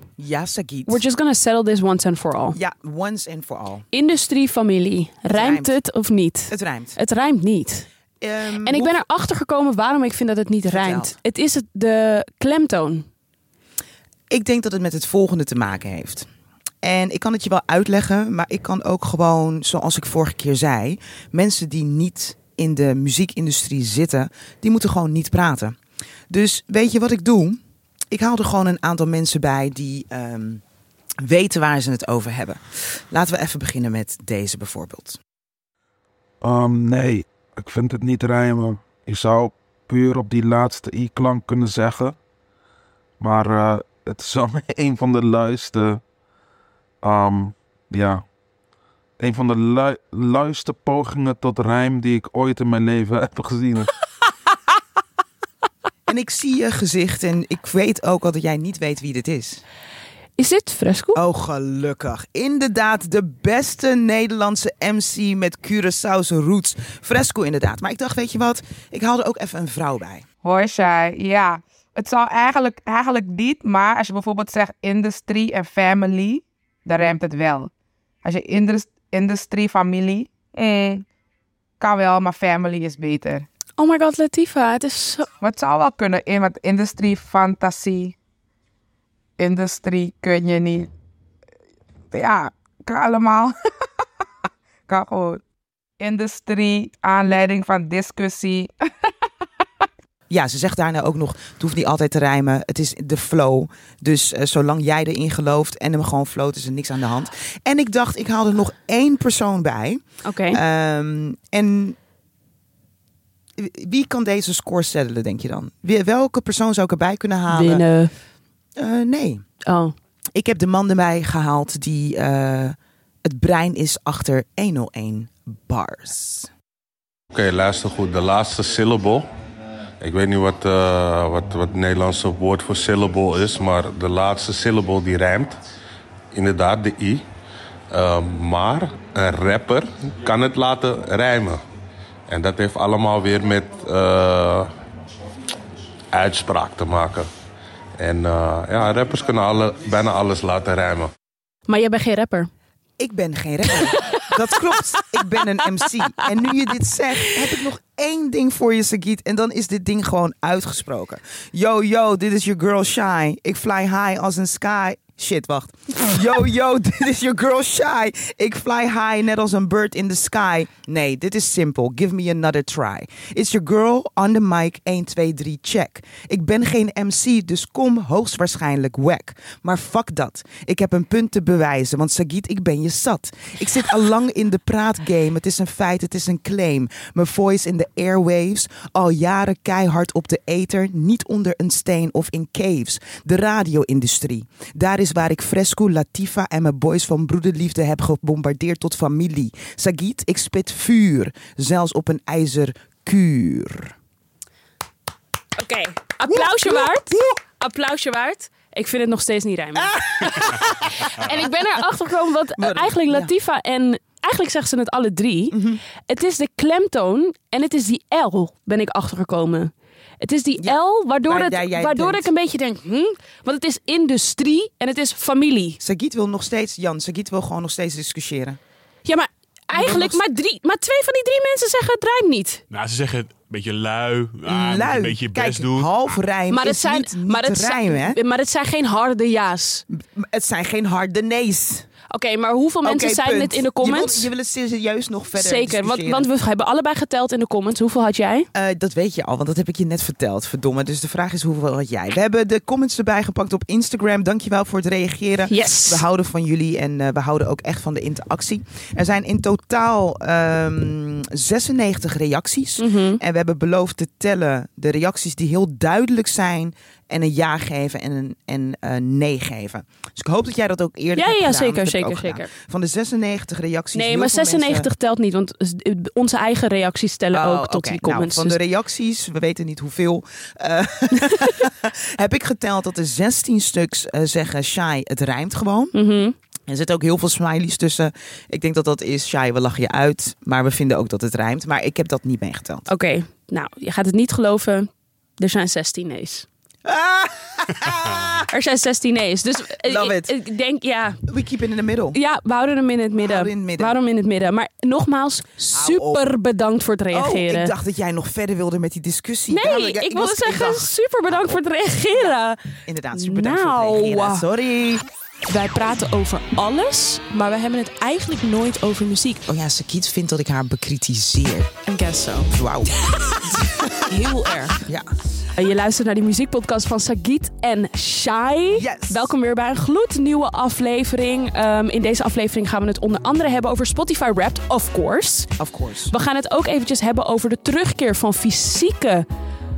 Ja, Sagiet. we're just gonna settle this once and for all. Ja, once and for all. Industriefamilie, rijmt rijmt. het of niet? Het rijmt. Het rijmt niet. Ehm, En ik ben erachter gekomen waarom ik vind dat het niet Vertel. rijmt. Het is het, de klemtoon. Ik denk dat het met het volgende te maken heeft. En ik kan het je wel uitleggen, maar ik kan ook gewoon, zoals ik vorige keer zei, mensen die niet in de muziekindustrie zitten, die moeten gewoon niet praten. Dus weet je wat ik doe? Ik haal er gewoon een aantal mensen bij die ehm, weten waar ze het over hebben. Laten we even beginnen met deze bijvoorbeeld. Um, nee, ik vind het niet rijmen. Je zou puur op die laatste i-klank kunnen zeggen. Maar eh, het is wel een van de luiste. ehm, ja. Een van de lui, luiste pogingen tot rijm die ik ooit in mijn leven heb gezien. En ik zie je gezicht en ik weet ook al dat jij niet weet wie dit is. Is dit fresco? Oh, gelukkig. Inderdaad, de beste Nederlandse MC met Curaçaose roots. Fresco inderdaad. Maar ik dacht, weet je wat? Ik haal er ook even een vrouw bij. Hoor zij, ja. Het zou eigenlijk, eigenlijk niet, maar als je bijvoorbeeld zegt industrie en family, dan rijmt het wel. Als je indus- industrie, familie, mm, kan wel, maar family is beter. Oh my god, Latifa, het is zo... Maar het zou wel kunnen in, want industrie, fantasie, industrie kun je niet. Ja, kan allemaal. kan gewoon. Industrie, aanleiding van discussie. Ja, ze zegt daarna ook nog, het hoeft niet altijd te rijmen. Het is de flow. Dus eh, zolang jij erin gelooft en hem gewoon float, is er niks aan de hand. En ik dacht, ik haal er nog één persoon bij. Oké. Ehm, en wie kan deze score settelen, denk je dan? Wie- Welke persoon zou ik erbij kunnen halen? Winnen. Eh, nee. Oh. Ik heb de man erbij gehaald die eh, het brein is achter 101 bars. Oké, luister goed. De laatste syllabel. Ik weet niet wat, eh, wat, wat het Nederlandse woord voor syllabel is, maar de laatste syllabel die rijmt. Inderdaad, de i. Eh, maar een rapper kan het laten rijmen. En dat heeft allemaal weer met eh, uitspraak te maken. En eh, ja, rappers kunnen alle, bijna alles laten rijmen. Maar jij bent geen rapper. Ik ben geen rapper. Dat klopt. Ik ben een MC. En nu je dit zegt, heb ik nog één ding voor je, Sagiet. En dan is dit ding gewoon uitgesproken. Yo, yo, dit is your girl Shy. Ik fly high als een sky. Shit, wacht. Yo, yo, dit is your girl Shy. Ik fly high net als een bird in the sky. Nee, dit is simpel. Give me another try. It's your girl on the mic. 1, 2, 3, check. Ik ben geen MC, dus kom hoogstwaarschijnlijk wack. Maar fuck dat. Ik heb een punt te bewijzen, want Sagiet, ik ben je zat. Ik zit al lang in de praatgame. Het is een feit, het is een claim. Mijn voice in de airwaves. Al jaren keihard op de ether. Niet onder een steen of in caves. De radio-industrie. Daar is waar ik Fresco, Latifa en mijn boys van broederliefde heb gebombardeerd tot familie. Sagiet, ik spit vuur. Zelfs op een ijzerkuur. Oké, applausje waard. Applausje waard. Ik vind het nog steeds niet rijmen. Ah. en ik ben erachter gekomen dat eh, Maar, eigenlijk ja. Latifa en... Eigenlijk zeggen ze het alle drie. Mhm. Het is de klemtoon en het is die L, ben ik achtergekomen. Het is die Ja, L waardoor, waar het, jij- jij waardoor bent. ik een beetje denk... Hm? Want het is industrie en het is familie. Sagiet wil nog steeds, Jan, Sagiet wil gewoon nog steeds discussiëren. Ja, maar eigenlijk maar, drie, maar twee van die drie mensen zeggen het rijmt niet. Nou, ze zeggen een beetje lui. ah, moet Lui. Een beetje je Kijk, best doen. half rijm Maar is het, zijn, niet, niet maar, het rijm, hè? zijn, maar het zijn geen harde ja's. Het zijn geen harde nee's. Oké, maar hoeveel mensen Oké, zijn punt. het in de Je comments? wil, je wil het serieus nog verder Zeker, want, discussiëren. want we hebben allebei geteld in de comments. Hoeveel had jij? Eh, dat weet je al, want dat heb ik je net verteld. Verdomme. Dus de vraag is hoeveel had jij? We hebben de comments erbij gepakt op Instagram. Dankjewel voor het reageren. Yes. We houden van jullie en eh, we houden ook echt van de interactie. Er zijn in totaal ehm, 96 reacties. En we hebben beloofd te tellen de reacties die heel duidelijk zijn. En een ja geven en een en, een nee geven. Dus ik hoop dat jij dat ook eerder Ja, hebt ja, gedaan, want zeker, dat heb zeker, ik ook gedaan. zeker. Van de 96 reacties. Nee, heel maar veel mensen- 96 telt niet, want eh, onze eigen reacties tellen Oh, ook tot oké. die Nou, comments. van dus- de reacties, we weten niet hoeveel, eh, heb ik geteld dat er 16 stuks eh, zeggen Shai, het rijmt gewoon. Mhm. Er zitten ook heel veel smileys tussen. Ik denk dat dat is, Shai, we lachen je uit, maar we vinden ook dat het rijmt. Maar ik heb dat niet meegeteld. Oké, nou, je gaat het niet geloven. Er zijn 16 nee's. Er zijn 16 nee's. Dus eh, Love ik, it. ik denk, ja, We keep it in the middle. ja, we houden hem in het midden. Houden in het midden. Waarom in het midden? Maar nogmaals, op. super bedankt voor het reageren. Oh, ik dacht dat jij nog verder wilde met die discussie. Nee, Daarom- ja, ik, was- wilde zeggen, dacht- super bedankt voor het reageren. inderdaad, super bedankt voor Nou. het reageren. Sorry. Wij praten over alles, maar we hebben het eigenlijk nooit over muziek. Oh ja, Sakiet vindt dat ik haar bekritiseer. En guess so. Wauw. Heel erg. Ja. En Je luistert naar die muziekpodcast van Sagit en Shai. Yes. Welkom weer bij een gloednieuwe aflevering. Ehm, in deze aflevering gaan we het onder andere hebben over Spotify Wrapped, of course. Of course. We gaan het ook eventjes hebben over de terugkeer van fysieke